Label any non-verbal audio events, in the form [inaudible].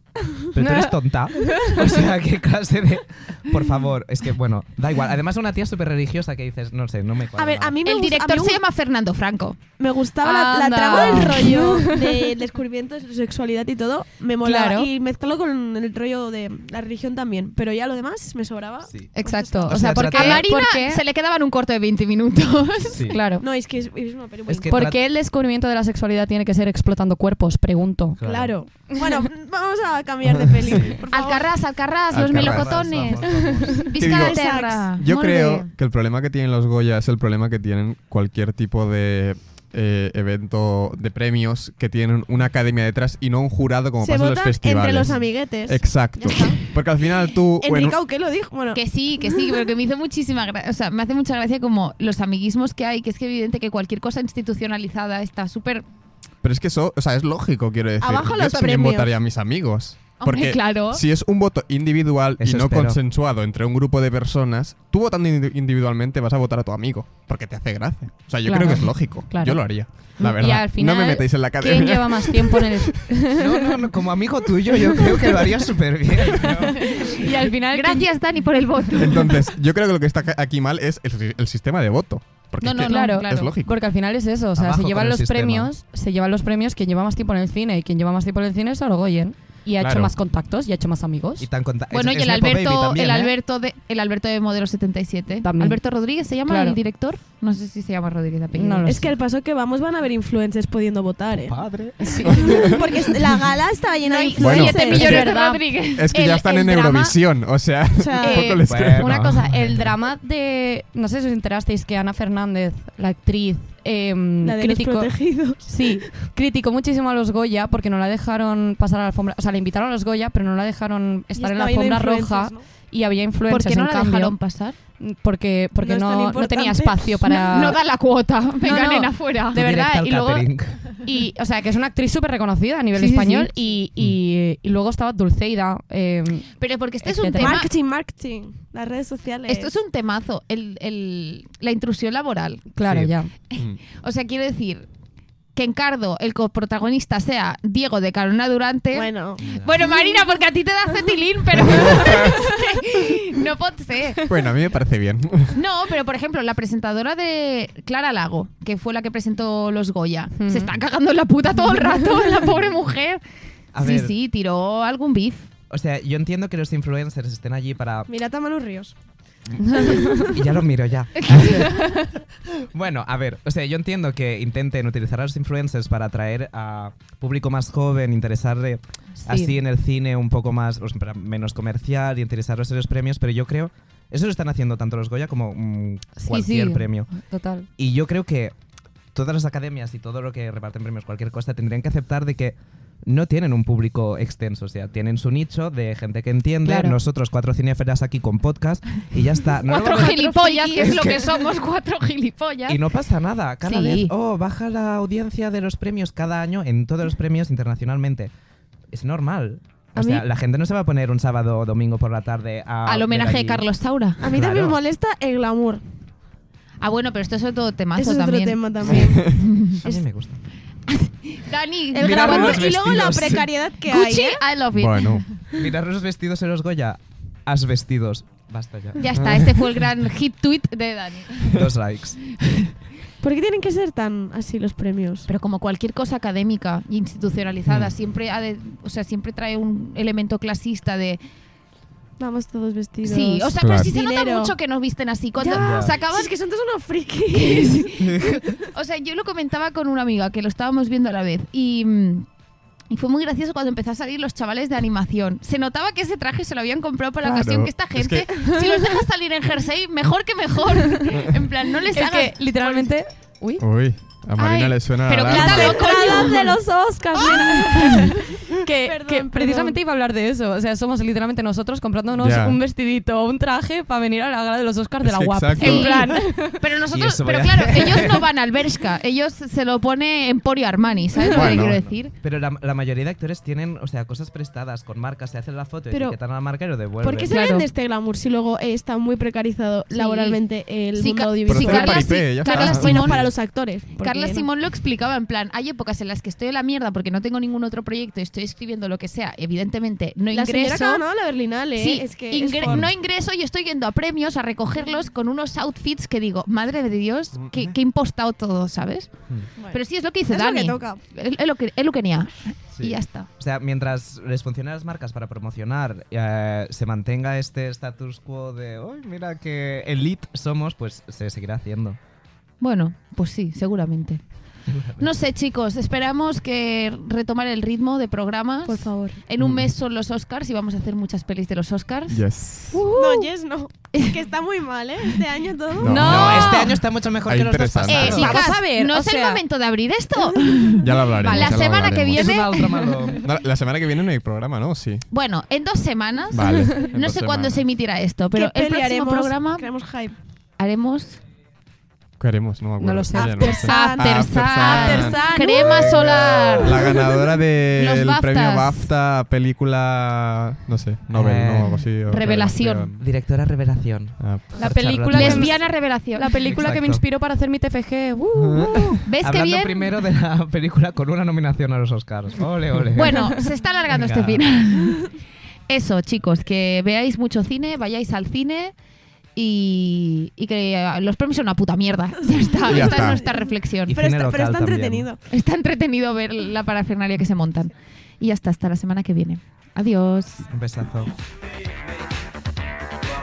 pero tú eres tonta. O sea, qué clase de. Por favor, es que bueno, da igual. Además, una tía súper religiosa que dices, no sé, no me cuadra A ver, nada. a mí me El gust- a director mí se me llama Fernando Franco. Me gustaba la- la, Anda. trama del rollo del descubrimiento de su sexualidad y todo. Me molaba. Claro. Y mezclarlo con el rollo de la religión también. Pero ya lo demás me sobraba. Sí. eh, Exacto. O O sea, sea, porque trata- A Marina porque- se le quedaban un corto de 20 [laughs] minutos. Sí. Claro. No, es que es, es una peli muy Es que- ¿Por trat- qué el descubrimiento de la sexualidad tiene que ser explotando cuerpos? Pregunto. Claro. Bueno, vamos a cambiar de peli. por favor. Alcarrás, Alcarrás, Alcarrás, los melocotones. Vamos, vamos. Vizca de digo? Terra. Pues, Yo Molt creo bé. que el problema que tienen los Goya es el problema que tienen cualquier tipo de eh, evento de premios que tienen una academia detrás y no un jurado como Se pasa en los vota festivales. entre los amiguetes. Exacto. Ya está. Porque al final tú. bueno, Enrique Auque lo dijo. Bueno, Que sí, que sí, pero que me hizo muchísima gracia. O sea, me hace mucha gracia como los amiguismos que hay, que es que evidente que cualquier cosa institucionalizada está súper. pero es que eso, o sea, es lógico, quiero decir. Abajo Yo los también premios. votaría a mis amigos. Hombre, Porque claro. si es un voto individual y Eso no espero. consensuado entre un grupo de personas, tú votando indi- individualmente vas a votar a tu amigo. Porque te hace gracia. O sea, yo Claro. creo que es lógico. Claro. Mm, Yo lo haría. La verdad. Y al final, no me metéis en la academia. ¿Quién lleva más tiempo en el [laughs] No, no, no, como amigo tuyo, yo creo que lo haría súper bien. y al final ¿quién- Gracias, Dani, por el voto. [laughs] Entonces, yo creo que lo que está ca- aquí mal es el, si- el sistema de voto. Porque No, es no, que no, claro, claro. es lógico. Porque al final es eso, o sea, Abajo se con llevan el los sistema. premios, se llevan los premios quien lleva más tiempo en el cine y quien lleva más tiempo en el cine es Orogoyen y ha hecho Claro. más contactos y ha hecho más amigos. Y tan conta- Bueno, es- y es el Nepo Baby Alberto, también, el, ¿eh? Alberto de, el Alberto de Modelo 77. También. Alberto Rodríguez se llama Claro. el director. No sé si se llama Rodríguez de apellido. No lo es que al paso que vamos van a haber influencers pudiendo votar, ¿eh? Padre. [laughs] [laughs] Porque es- la gala estaba llena de Bueno, influencers. siete millones que- de es verdad. Rodríguez. Es que el- ya están el en drama- Eurovisión, o sea, O [laughs] sea, tampoco eh, les bueno. creo. Una [laughs] cosa, el drama de no sé si os enterasteis que Ana Fernández, la actriz, em, la de los criticó protegidos. Sí, criticó muchísimo a los Goya porque no la dejaron pasar a la alfombra. O sea, le invitaron a los Goya, pero no la dejaron Y estar en la estaba llena alfombra de roja influencers, ¿no? y había ¿Por influencers qué no en la cambio. dejaron pasar? Porque, porque No es tan no, no importante. tenía espacio [laughs] para. No da la cuota. Venga, no. nena, fuera. De Directa verdad, al y luego- catering. y, o sea, que es una actriz súper reconocida a nivel Sí, sí, español. Y, y- y luego estaba Dulceida. eh, Pero porque este es un Etcétera. tema. Marketing, marketing. Las redes sociales. Esto es un temazo, el- el- la intrusión laboral. claro, Sí. ya. Mm. O sea, quiero decir, que Encardo, el coprotagonista, sea Diego de Carona Durante. Bueno, Bueno, Marina, porque a ti te da cetilín, [laughs] pero [laughs] no pot ser. Bueno, a mí me parece bien. No, pero por ejemplo, la presentadora de Clara Lago, que fue la que presentó los Goya, Ujú. Mm. se está cagando en la puta todo el rato, la pobre mujer. A sí, ver. sí, tiró algún beef. O sea, yo entiendo que los influencers estén allí para... mirad a Manu Ríos. [laughs] Y ya lo miro ya. bueno, a ver, o sea, yo entiendo que intenten utilizar a los influencers para atraer a público más joven, interesarle Sí. así en el cine un poco más, o sea, para- menos comercial y interesarlos en los premios, pero yo creo, eso lo están haciendo tanto los Goya como mm, Sí, cualquier sí. premio. Total. Y yo creo que todas las academias y todo lo que reparten premios, cualquier cosa, tendrían que aceptar de que no tienen un público extenso, o sea, tienen su nicho de gente que entiende, Claro. nosotros cuatro cinéfilas aquí con podcast y ya [laughs] está. No lo cuatro vamos a- gilipollas, que es Es lo que- que somos, cuatro gilipollas. y no pasa nada, cada Sí. vez, oh, baja la audiencia de los premios cada año en todos los premios internacionalmente. Es normal. O A sea, mí- la gente no se va a poner un sábado o domingo por la tarde a Al ver homenaje de allí. Carlos Saura. A mí Claro. también me molesta el glamour. Ah, bueno, pero esto es otro temazo Ese es otro también. tema también. A mí me gusta. Dani, El mira, glamour Gucci, y luego la vestidos. precariedad que hay. Gucci, ¿eh? I love it. Bueno, Mirar los vestidos en los Goya. Has vestidos. Basta ya. Ya está, este fue el gran hit tweet de Dani. [laughs] Dos likes. ¿Por qué tienen que ser tan así los premios? Pero como cualquier cosa académica e institucionalizada, Mm. siempre, ha de- o sea, siempre trae un elemento clasista de... Vamos todos vestidos. Sí, o sea, pero Claro. sí se nota Dinero. mucho que nos visten así. Cuando Ya. se acaban- Si es que son todos unos frikis. [laughs] O sea, yo lo comentaba con una amiga que lo estábamos viendo a la vez y, mm, y fue muy gracioso cuando empezó a salir los chavales de animación. Se notaba que ese traje se lo habían comprado para la Claro, ocasión, que esta es gente, si los dejas salir en jersey, mejor que mejor. en plan, no les Es hagas... que literalmente. [laughs] Uy. uy, a Marina Ay, le suena pero la claro, alarma. coño. de los Oscars. Ah. nena. que, Perdón, que perdón. precisamente iba a hablar de eso. O sea, somos literalmente nosotros comprándonos Ya. un vestidito o un traje para venir a la gala de los Oscars de Es la que UAP. exacto. En Sí. plan. [laughs] Pero nosotros, eso pero voy a- claro, ellos no van al Bershka, ellos se lo pone Emporio Armani, ¿sabes lo que Bueno. quiero decir? Pero la, la mayoría de actores tienen, o sea, cosas prestadas con marcas, se hacen la foto, Pero- etiquetan a la marca y lo devuelven. ¿Por qué se Claro. vende este glamour si luego eh, está muy precarizado Sí. laboralmente el Sí, mundo Ca- audiovisual? sí, Pero hacer Carla, paripé, sí, ya está. Carla Ah, Simón, bueno, para los actores. porque Carla no. Simón lo explicaba en plan, hay épocas en las que estoy en la mierda porque no tengo ningún otro proyecto y estoy escribiendo lo que sea, evidentemente no La señora que ha ingreso. ganado la Berlinale, ¿eh? Sí, es que ingre- es por- no ingreso y estoy yendo a premios a recogerlos con unos outfits que digo, madre de Dios, que, he impostado todo, ¿sabes? Hmm. Bueno, Pero sí, es lo que dice es lo Dani. que toca. Es- es lo que- es lo que ni ha. Sí. Y ya está. O sea, mientras les funcionen las marcas para promocionar, eh, se mantenga este status quo de, uy, mira que elite somos, pues se seguirá haciendo. Bueno, pues sí, seguramente. No sé, chicos, esperamos que retomar el ritmo de programas. Por favor. En un mes son los Oscars y vamos a hacer muchas pelis de los Oscars. Yes. No, Jess, Uh. no. Es que está muy mal, ¿eh? Este año todo. No. No, este año está mucho mejor Ahí que los dos interesante. Eh, pasados. sí. chicas, Vamos a ver, no o es el sea- momento de abrir [laughs] esto. Ya lo hablaremos. Vale, la ya lo semana que hablaremos. viene- Es una otra malo. No, la semana que viene no hay programa, ¿no? Sí. Bueno, en dos semanas. Vale. No sé cuándo se emitirá esto, pero ¿Qué el peli próximo haremos? programa Creamos hype. haremos ¿Qué haremos? No me acuerdo. lo sé. Ya After Sun. After Sun, After Sun. crema solar. La ganadora Los del BAFTAs. premio BAFTA a película, no sé, Nobel, Eh, no, algo así. o Revelación. Directora Revelación. Ah, La película Por que charlatán. nos- Lesbiana revelación. La película que me Exacto. inspiró para hacer mi TFG. [laughs] Uh, [laughs] ¿Ves qué Hablando bien? primero de la [laughs] película con una nominación a los Oscars. Ole, ole. Bueno, [laughs] se está alargando Venga. este final. [laughs] Eso, chicos, que veáis mucho cine, vayáis al cine y, y que eh, los premios son una puta mierda. [laughs] Ya está, Y ya esta es está. nuestra reflexión. Y Pero cine está, pero local está también. entretenido. Está entretenido ver la parafernalia que se montan. Y ya está, hasta la semana que viene. Adiós. Un besazo. Mi